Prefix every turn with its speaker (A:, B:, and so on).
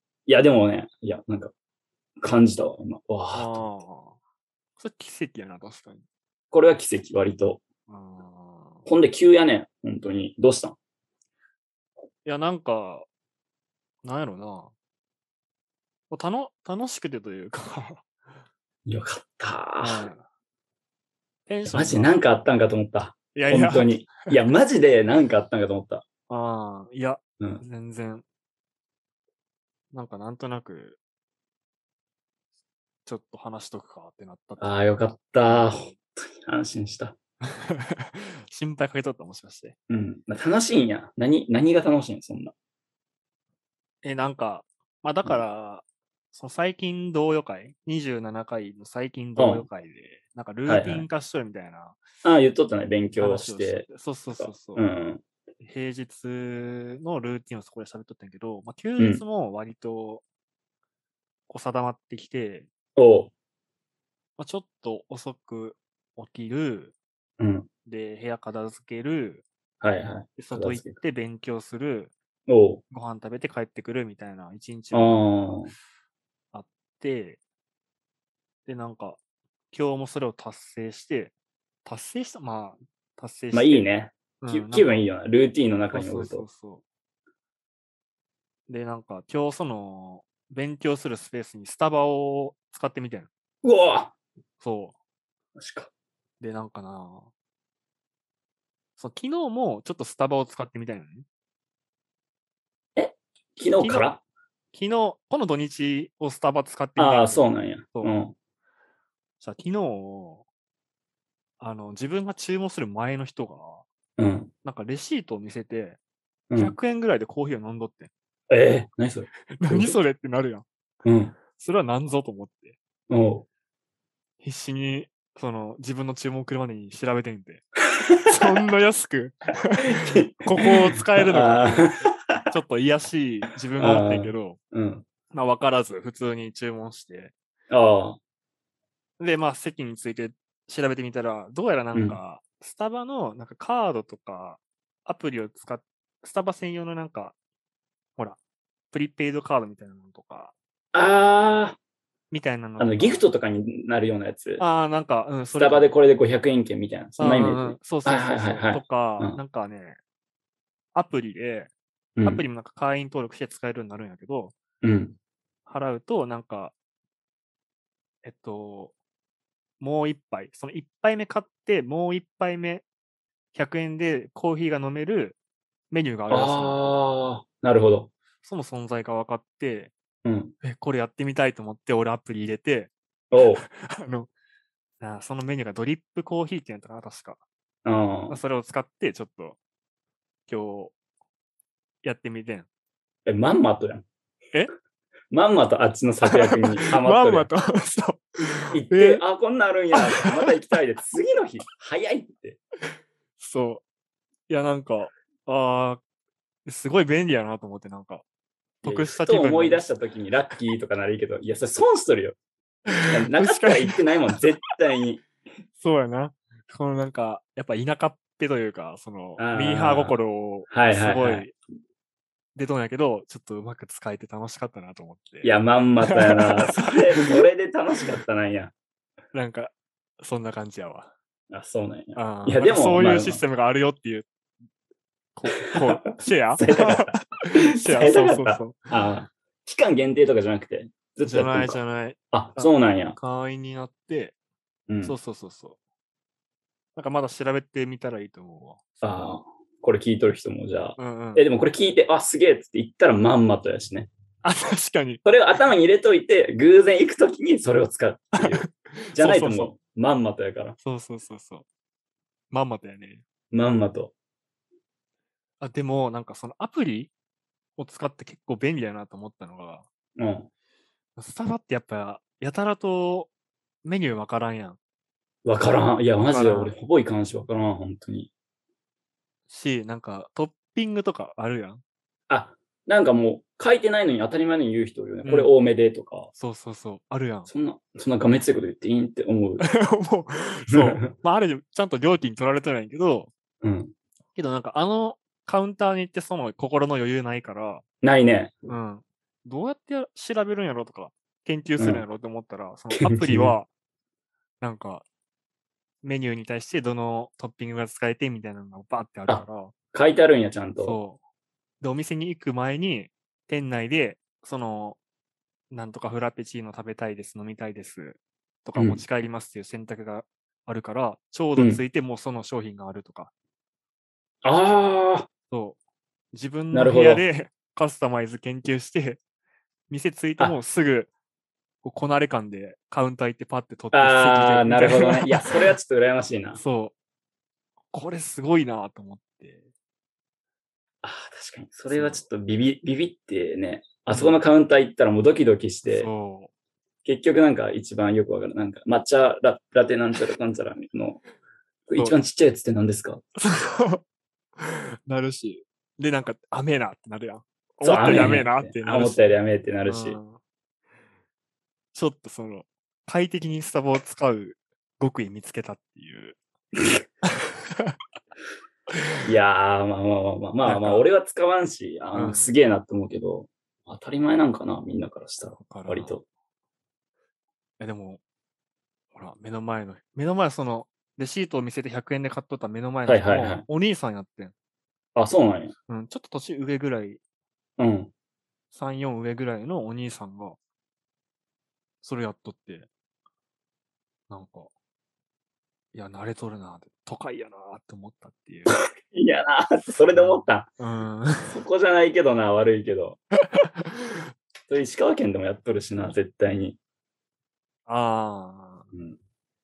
A: いや、でもね、いや、なんか、感じたわ、今。わあ
B: ああ。それ奇跡やな、確かに。
A: これは奇跡、割と。
B: あー
A: ほんで、急やねん、本当に。どうしたん
B: いや、なんか、なんやろな。たの楽しくてというか、
A: よかった
B: はいテンションが
A: マジなんかあったんかと思った。
B: いやいや
A: 本当に。いや、マジでなんかあったんかと思った。
B: ああ、いや、
A: うん
B: 全然。なんかなんとなく、ちょっと話しとくかってなったっていう
A: ああ、よかった。本当に安心した。
B: 心配かけとったもしかして。
A: うん。楽しいんや。何、何が楽しいんそんな。
B: え、なんか、まあだから、その最近同様会、27回の最近同様会で、なんかルーティン化しとるみたいな
A: ああ、言っとったね。勉強
B: 話
A: し
B: を
A: て。。
B: そうそうそうそう。
A: うんうん。
B: 平日のルーティンをそこで喋っとったんやけど、まあ、休日も割とこう定まってきて、
A: おう。
B: まあ、ちょっと遅く起きる、
A: うん。
B: で、部屋片付ける、
A: はいはい。
B: で外
A: 片
B: 行
A: 付け
B: って勉強する、
A: おう。
B: ご飯食べて帰ってくるみたいな一日を
A: あ
B: って、で、なんか、今日もそれを達成して、達成した、まあ、達
A: あ。
B: 成して。
A: まあいいね。
B: うん。
A: 気
B: なんか
A: 気分いいよな。ルーティンの中
B: そう
A: に
B: そ
A: お
B: う
A: る
B: そう
A: と。
B: そう。で、なんか、今日その、勉強するスペースにスタバを使ってみたいな。
A: うわ
B: そ
A: マジか。
B: う。で、なんかなそう昨日もちょっとスタバを使ってみたいのね。
A: 昨日から
B: 昨日、この土日をスタバ使ってみたい
A: ああ、そう
B: ね。
A: なんや。
B: そう
A: うん。
B: さ昨日、あの、自分が注文する前の人が、
A: うん。
B: なんかレシートを見せて、
A: うん、
B: 100円ぐらいでコーヒーを飲んどって。
A: ええ何それ。
B: 何それってなるやん。
A: うん。
B: それは何ぞと思って。
A: おう。
B: 必死に、その、自分の注文来るまでに調べてみて。 そんな安く、 ここを使えるのか
A: あー
B: ちょっと癒やしい自分がおってんけど、
A: うん。
B: まあ分からず、普通に注文して。
A: あ
B: で、まあ席について調べてみたら、どうやらなんか、スタバのなんかカードとか、アプリを使っ、スタバ専用のなんか、ほら、プリペイドカードみたいなのとか、
A: あ。あ
B: みたいなの
A: あ。あの、
B: が
A: ギフトとかになるようなやつ。
B: ああ、なんか、うん、そ
A: ス
B: れ
A: タバ
B: で
A: でこれで500円券みたいな。そんなイメ
B: うんう
A: ージ
B: ん。そうそうそうそ
A: は
B: う、
A: いはいはいはい
B: とか、
A: うん
B: なんかね、アプリで、。
A: うん
B: アプリもなんか会員登録して使えるようになるんやけど、
A: うん。
B: 払うと、なんか、えっと、もう一杯、その一杯目買って、もう一杯目、100円でコーヒーが飲めるメニューがあるらしいの。
A: ああ。なるほど。
B: その存在が分かって、
A: うん。
B: え、これやってみたいと思って、俺アプリ入れて、
A: おう。
B: あの、なあそのメニューがドリップコーヒーってやったかな、確か。
A: あ
B: まあ
A: ー
B: それを使って、ちょっと、今日、やってみてん。
A: え、まんまとやん。
B: え
A: まんまとあっちの策略にハマっ
B: ま
A: と
B: ん
A: るや
B: ま
A: ん。
B: と、そう。
A: 行っ
B: え
A: て、あ、こんなんあるんや。また行きたいで。次の日、早いって。
B: そう。いや、なんか、あーすごい便利やなと思って、なんか、得した気
A: と
B: 分
A: 思い出
B: し
A: した時にラッキーとかならいいけど、いや、それ損しとるよ。なかったら行ってないもん、絶対に。
B: そうやな。このなんか、やっぱ田舎っぺというか、その、ミ
A: あー
B: ーハー心を、
A: はいは
B: す
A: い、
B: ご
A: はい。
B: い、出とんやけど、ちょっとうまく使えて楽しかったなと思って。
A: い、や、まんまとやな。それ、それで楽しかったなんや。
B: なんか、そんな感じやわ。
A: あ、そうなんや。
B: あ
A: い
B: ー
A: や
B: なん
A: で
B: か
A: も
B: そう
A: まあ
B: い
A: ま
B: う
A: あ
B: システムがあるよっていう、こう、こうシ ェア
A: 伝えたかった。
B: シ
A: 伝
B: ェア、
A: え
B: そ
A: たか
B: うそ
A: っ
B: う
A: た。
B: そう。
A: あ期間限定とかじゃなくて、ずっと
B: じゃ
A: やって
B: な
A: る
B: いじ
A: か。
B: ゃない。
A: あ、そうなんや。
B: 会員になって、
A: うん、
B: そうそうそうそう。なんかまだ調べてみたらいいと思うわ。
A: あーこれ聞いとる人もじゃあ。
B: うんうん
A: え、。でもこれ聞いて、あ、すげえっつって言ったらまんまとやしね。
B: あ、確かに。
A: それを頭に入れといて、偶然行くときに それを使うっていう。じゃないと
B: そうそう
A: もう、まんまとやから。
B: そうそうそうそう。まんまだよね。
A: まんまと。
B: あ、でも、なんかそのアプリを使って結構便利だなと思ったのが、
A: うん。
B: スタバってやっぱ、やたらとメニューわからんやん。
A: わからん。いや、マジで
B: わからん
A: 俺、ほぼいかんし、わからん、本当に。
B: し、なんかトッピングとかあるやん。
A: あ、なんかもう書いてないのに当たり前のように言う人いるよね。
B: うん
A: これ多めでとか。
B: そうそうそう、あるやん。
A: そんな、そんながめついこと言っていいんって 思う。
B: もう、そう。 まあ、ある種、ちゃんと料金取られてないけど、
A: うん。
B: けどなんかあのカウンターに行ってその心の余裕ないから、
A: ないね。
B: うん。どうやってや調べるんやろとか、研究するんやろと思ったら、そ
A: 研
B: の
A: 究
B: アプリは、なんか、メニューに対してどのトッピングが使えてみたいなのがバーってあるから、
A: 書いてあるんや、ちゃんと。
B: そう。で、お店に行く前に、店内で、その、なんとかフラペチーノ食べたいです、飲みたいです、とか
A: うん
B: 持ち帰りますっていう選択があるから、ちょうどついてもうその商品があるとか、
A: ああ、
B: そう。自分
A: な
B: の
A: る
B: 部
A: ほど
B: 屋で カスタマイズ研究して、店ついてもすぐ、こうこなれ感でカウンター行ってパッて取って
A: ああ、なるほどね。 いや、それは
B: ち
A: ちょっと羨ましいな。あ
B: そう。これすごいなと思って。
A: あー、確かに。それはちょっとビビ、ビビってね。あそこのカウンター行ったらもうドキドキして、
B: そ
A: 結局なんか一番よくわかる。なんか抹茶ララテなんちゃらなんちゃらの、これ
B: そう
A: 一番ちっちゃいやつって何ですか
B: う。 なるし。で、なんか、甘えなってなるやん。
A: そ
B: 思
A: う
B: ったより甘えな
A: 甘
B: っ
A: え
B: て
A: あ
B: なる
A: 思
B: し。
A: ったよりやめってなるし。
B: うんちょっとその、快適にスタバを使う極意見つけたっていう。
A: いやー、まあまあまあまあ、まあ、ま
B: なん
A: あ、
B: か
A: 俺は使わんし、あ
B: うん
A: のすげえなって思うけど、当たり前なんかな、みんなからしたら、
B: から
A: 割と。
B: え、でも、ほら、目の前の、目の前その、レシートを見せて100円で買っとった目の前の人も、
A: はいはいはい
B: お兄さんやってん。
A: あ、そうなんや。
B: うん、ちょっと年上ぐらい、
A: うん。
B: 3、4上ぐらいのお兄さんが、それやっとって、なんか、いや、慣れとるなって、都会やなって思ったっ ていう。
A: いやなー、それで思った。
B: うん。
A: そこじゃないけどな、悪いけど。それ石川県でもやっとるしな、絶対に。
B: ああ、
A: うん、